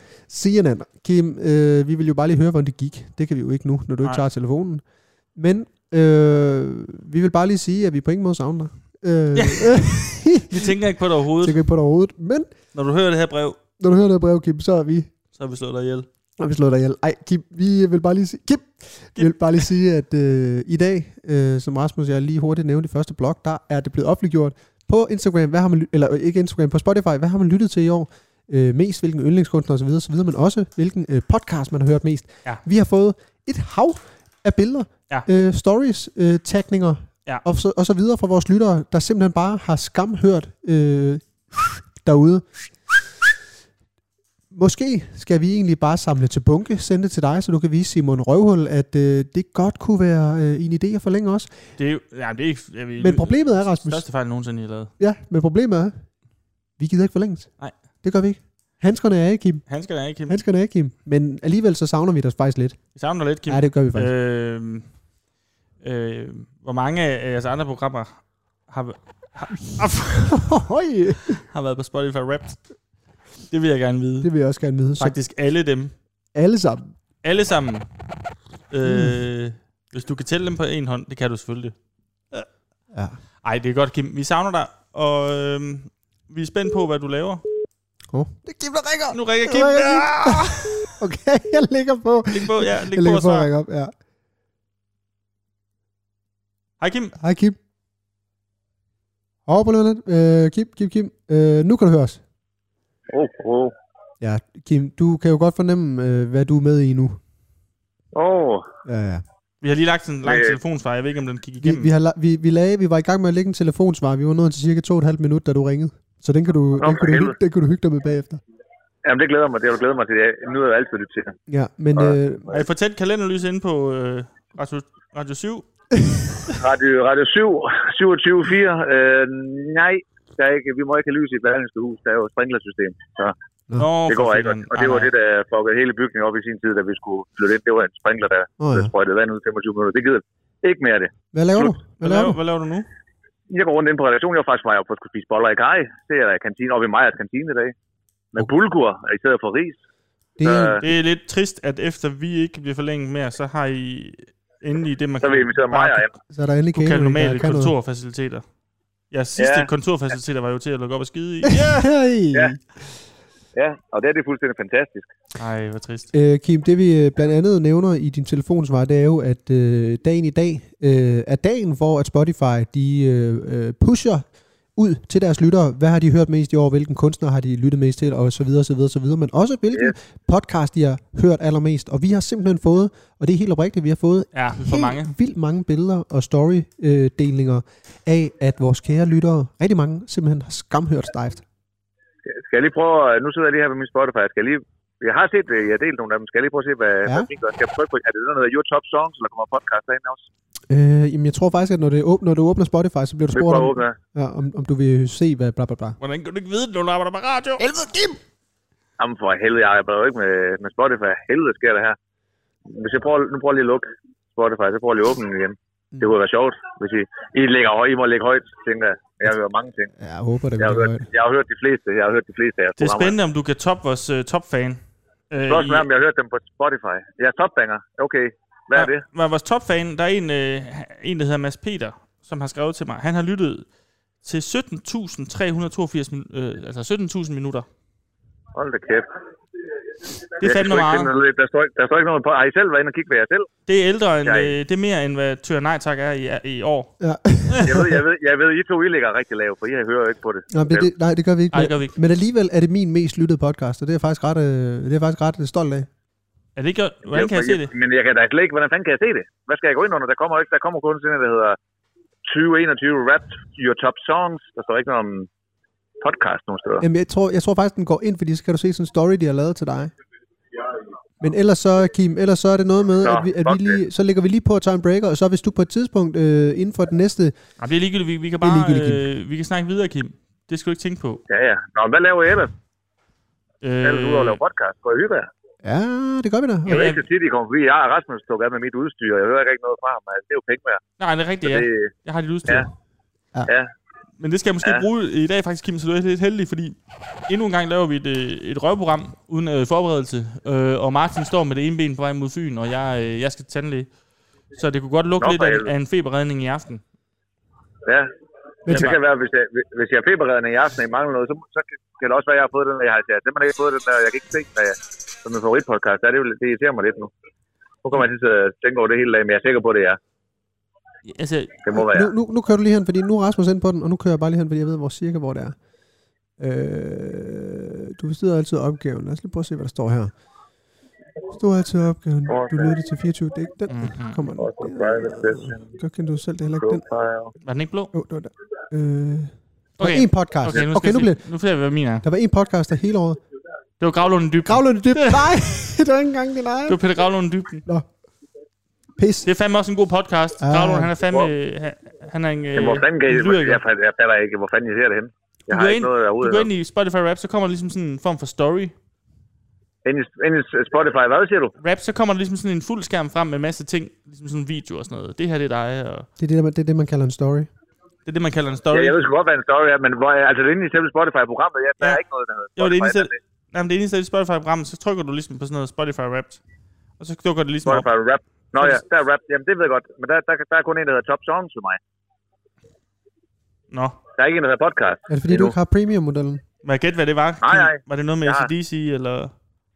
CNN. Kim, øh, vi vil jo bare lige høre, hvordan det gik. Det kan vi jo ikke nu, når du ikke Nej. tager telefonen. Men øh, vi vil bare lige sige, at vi på ingen måde savner dig. Øh, Ja. Vi tænker ikke på det overhovedet. tænker ikke på det overhovedet. Men Når du hører det her brev, når du hører det her brev, Kim, så er vi så har vi slået dig ihjel. Og vi slår dig ihjel. Ej, Kim, vi vil bare lige sige, Kim, vi vil bare lige sige at øh, i dag, øh, som Rasmus og jeg lige hurtigt nævnte i første blog, der er det blevet offentliggjort på Instagram, hvad har man, ly- eller øh, ikke Instagram, på Spotify, hvad har man lyttet til i år? Øh, mest, hvilken yndlingskunstner osv., osv., men også hvilken øh, podcast, man har hørt mest. Ja. Vi har fået et hav af billeder, Ja. øh, stories, øh, tagninger Ja. og, så, og så videre fra vores lyttere, der simpelthen bare har skamhørt øh, derude. Måske skal vi egentlig bare samle til bunke, sende det til dig, så du kan vise Simon Røvhul, at øh, det godt kunne være øh, en idé at forlænge os. Det er jo... Ja, det er ikke... Jeg vil, Men problemet er, Rasmus, Største fejl nogensinde, jeg har lavet. ja, men problemet er, vi gider ikke forlænges. Nej. Det gør vi ikke. Handskerne er af, Kim. Han skal da ikke, Kim. Handskerne er af, Kim. Men alligevel så savner vi dig faktisk lidt. Vi savner dig lidt, Kim. Ja, det gør vi faktisk. Øh, øh, hvor mange af jeres andre programmer har, har, Høj, har været på Spotify Wrapped? Det vil jeg gerne vide. det vil jeg også gerne vide. Så Faktisk alle dem. alle sammen. Alle sammen. Mm. Øh, Hvis du kan tælle dem på en hånd, det kan du selvfølgelig. Ja. Ej, det er godt, Kim. Vi savner dig, og øh, vi er spændt på, hvad du laver. Oh. Det er Kim, der ringer. Nu ringer Kim. Nu ringer Ja! Okay, jeg ligger på. Læg på, ja. Læg Jeg på ligger og på at svar. ringe op, ja. Hej, Kim. Hej Kim. Hov, prøv lige at vente lidt. Øh, Kim, Kim, Kim. Øh, nu kan du høre os. Åh, oh, Ja, Kim, du kan jo godt fornemme, øh, hvad du er med i nu. oh. Ja, ja. Vi har lige lagt en lang Øh. telefonsvar. Jeg ved ikke, om den gik Vi, igennem. vi, har, la- vi, vi, lagde, vi var i gang med at lægge en telefonsvar. Vi var nået til cirka to og et halvt minut, da du ringede. Så den kan du, den for kan du, helvede. hy- den kan du hygge dig med bagefter. Jamen, det glæder mig. Det har du glædet mig til. Jeg- Nu er jeg altid lyttet til dig. Ja, men Ja. øh, Har I fortændt kalenderlys inde på øh, Radio, Radio 7? Radio, Radio 7, 27.4. Øh, nej, der er ikke, vi må ikke have lys i et berlingske hus. Der er jo et sprinklersystem. Så Nå, det for går ikke. filan. Og det Nej, var nej. det, der fuckede hele bygningen op i sin tid, da vi skulle flytte ind. Det var en sprinkler, der åh, der ja. sprøjtede vand ud i 25 minutter. Det gider vi ikke mere af det. hvad laver du? Hvad Hvad laver, laver hvad laver du nu? Jeg går rundt ind på redaktionen. Jeg var faktisk på vej op for at skulle spise boller i kaj. Det er der i kantinen oppe i Majers kantine i dag. Med bulgur i stedet for ris. Det er, Det er lidt trist, at efter vi ikke bliver forlænget mere, så har I endelig det, man Så vi inviterer bare Maja kunne- ind. så er der endelig kunne kalde catering, der normale kan noget. kontorfaciliteter. Ja, sidste Ja. kontorfaciliteter var jo til at lukke op og skide i. Hey! Ja. Ja, og det er det fuldstændig fantastisk. Nej, hvor trist. Øh, Kim, det vi øh, blandt andet nævner i din telefonsvar, det er jo, at øh, dagen i dag øh, er dagen, hvor at Spotify de øh, øh, pusher ud til deres lyttere, hvad har de hørt mest i år, hvilken kunstner har de lyttet mest til, og så videre, så videre, så videre, men også hvilken podcast de har hørt allermest. Og vi har simpelthen fået, og det er helt oprigtigt, vi har fået Ja, for mange. helt vildt mange billeder og story-delinger øh, af, at vores kære lyttere, rigtig mange, simpelthen har skamhørt stejft. Skal jeg lige prøve, at- nu sidder jeg lige her med min Spotify, skal jeg lige, jeg har set, øh, jeg har delt nogle af dem, skal jeg lige prøve at se, hvad, Ja. ja. hvad de gør? Skal jeg prøve på, er det noget, der hedder Your Top Songs, eller kommer podcast derinde også? Øh, jamen, jeg tror faktisk, at når, det åb- når du åbner Spotify, så bliver du Det er spurgt bare om, åbne. Ja, om, om du vil se, hvad bla bla bla. Hvordan kan du ikke vide det, når du arbejder med radio? Jamen for helvede, jeg arbejder jo ikke med, med Spotify. Helvede sker det her. Hvis jeg prøver, nu prøver jeg lige at lukke Spotify, så prøver jeg lige at åbne den igen. Mm. Det kunne være sjovt, hvis I, I, lægger, høj- I må lægge højt, tænker jeg. Jeg hører mange ting. Ja, jeg håber, det Jeg har, bliver hørt, højt. jeg har hørt de fleste, jeg har hørt de fleste af jeres Det er programmer. spændende, om du kan toppe vores uh, topfan. Uh, Spørgsmålet er, om jeg har hørt dem på Spotify. Jeg er topbanger. Okay, hvad er det? Var vores topfan, der er en, øh, en, der hedder Mads Peter, som har skrevet til mig. Han har lyttet til 17.382 min- øh, altså 17.000 minutter. Hold da kæft. Det er Jeg fandme kan sgu ikke meget. finde noget lidt. Der står, ikke- der står ikke noget på. Har I selv været inde og kigge ved jer selv? Det er ældre end, Jeg- øh, det er mere end hvad Tyr Nej Tak er i, i år. Ja. Jeg ved, jeg ved, jeg ved I to I ligger rigtig lavt, for I hører jo ikke på det. Nå, men det, nej, det gør vi ikke. Nej, det men- gør vi ikke. Men alligevel er det min mest lyttede podcast, og det er jeg faktisk ret, øh, det er jeg faktisk ret øh, stolt af. Er det ikke gjort? Hvordan kan jeg se det? Men jeg kan da slet ikke, hvordan fanden kan jeg se det? Hvad skal jeg gå ind under? Der kommer, jo ikke, der kommer kun sådan en, der hedder 2021 Rap Your Top Songs. Der står ikke noget om podcast nogen steder. Jamen, jeg tror, jeg tror faktisk, den går ind, fordi så kan du se sådan en story, de har lavet til dig. Men ellers så, Kim, ellers så er det noget med, Nå, at, vi, at vi fuck lige, så lægger vi lige på at tage en breaker, og så hvis du på et tidspunkt øh, inden for den næste... Jamen, det er ligegyldigt. Vi, vi kan Det er bare ligegyldigt, øh, vi kan snakke videre, Kim. Det skal du ikke tænke på. Ja, ja. Nå, men hvad laver I ellers? Øh, Ellers udover at lave podcast. Går I hygge jer? Ja, det gør vi da. Jeg ved Ja. ikke, så tit I kommer forbi. Jeg og Rasmus tog af med mit udstyr. Jeg hører ikke rigtig noget fra ham. Altså, det er jo penge værd. nej, det er rigtigt, Ja. ja. Det, Jeg har dit udstyr. Ja. ja. Men det skal jeg måske ja. Ja. bruge i dag faktisk, Kim, så du er lidt heldig, fordi endnu en gang laver vi et, øh, et røvprogram uden øh, forberedelse, øh, og Martin står med det ene ben på vej mod Fyn, og jeg, øh, jeg skal til tandlæge. Så det kunne godt lukke Nå, lidt for af, helvede. af en feberredning i aften. ja. Men Men det tak. kan være, hvis jeg, hvis jeg er feberredende i aften, og I mangler noget, så, så kan det også være, at jeg har fået den, der jeg har jeg har simpelthen ikke fået den der, jeg kan ikke se, hvad jeg, som min favoritpodcast er. Det, vil- det irriterer mig lidt nu. Nu kommer jeg til at tænke over det hele dagen, men jeg er sikker på, det er. Altså, Det må være. Nu, nu, nu kører du lige hen, fordi nu er Rasmus ind på den, og nu kører jeg bare lige hen, fordi jeg ved hvor cirka, hvor det er. Øh, du bestrider altid opgaven. Lad os lige prøve at se, hvad der står her. Du står altid opgaven. Du lytter til 24. Det er ikke den. Mhm. Kommer den. Også private session. Godt kender du selv, det er heller ikke den. Profile. var den ikke blå? Jo, det var der. Øh, der Okay. var en podcast. Okay, nu, skal okay, jeg nu se- bliver nu finder jeg, hvad min er. der var en podcast der hele året. Det var Gravlunden Dybden. Gravlund dyb. Nej, det var ikke engang det, nej. Det var Peter Gravlunden Dybden. Nå. Pis. Det er fandme også en god podcast. Ah. Ah. Gravlund, han er fandme... øh, Han, han er en, øh, Men hvor fanden kan I, en lyriker. jeg, jeg, jeg fatter ikke, hvor fanden I ser det henne. Jeg Du har går ind, ikke noget du derude. går ind i Spotify Rap, så kommer der ligesom sådan en form for story. Ind i, ind i Spotify, hvad siger du? Rap, så kommer der ligesom sådan en fuld skærm frem med en masse ting. Ligesom sådan en video og sådan noget. Det her, det er dig, og Det er det, der, det, er det man kalder en story. det er det, man kalder en story. Ja, jeg ved sgu godt, hvad en story er, men hvor, altså det er inde i selve Spotify-programmet. Ja, der Ja. er ikke noget, der hedder Jo, det er inde i Spotify. selv- Nej, men det eneste er i Spotify-programmet, så trykker du ligesom på sådan noget Spotify Rap. Og så dukker det ligesom op. Spotify rap. Nå Så ja, det- der er rap. Jamen, det ved jeg godt. Men der, der, der er kun en, der hedder Top Songs for mig. Nå. Der er ikke en, der hedder podcast. Er det fordi, du Endnu. ikke har premium-modellen? Må jeg gætte, hvad det var? Nej, Kim? nej. Var det noget med Ja. ACDC, eller...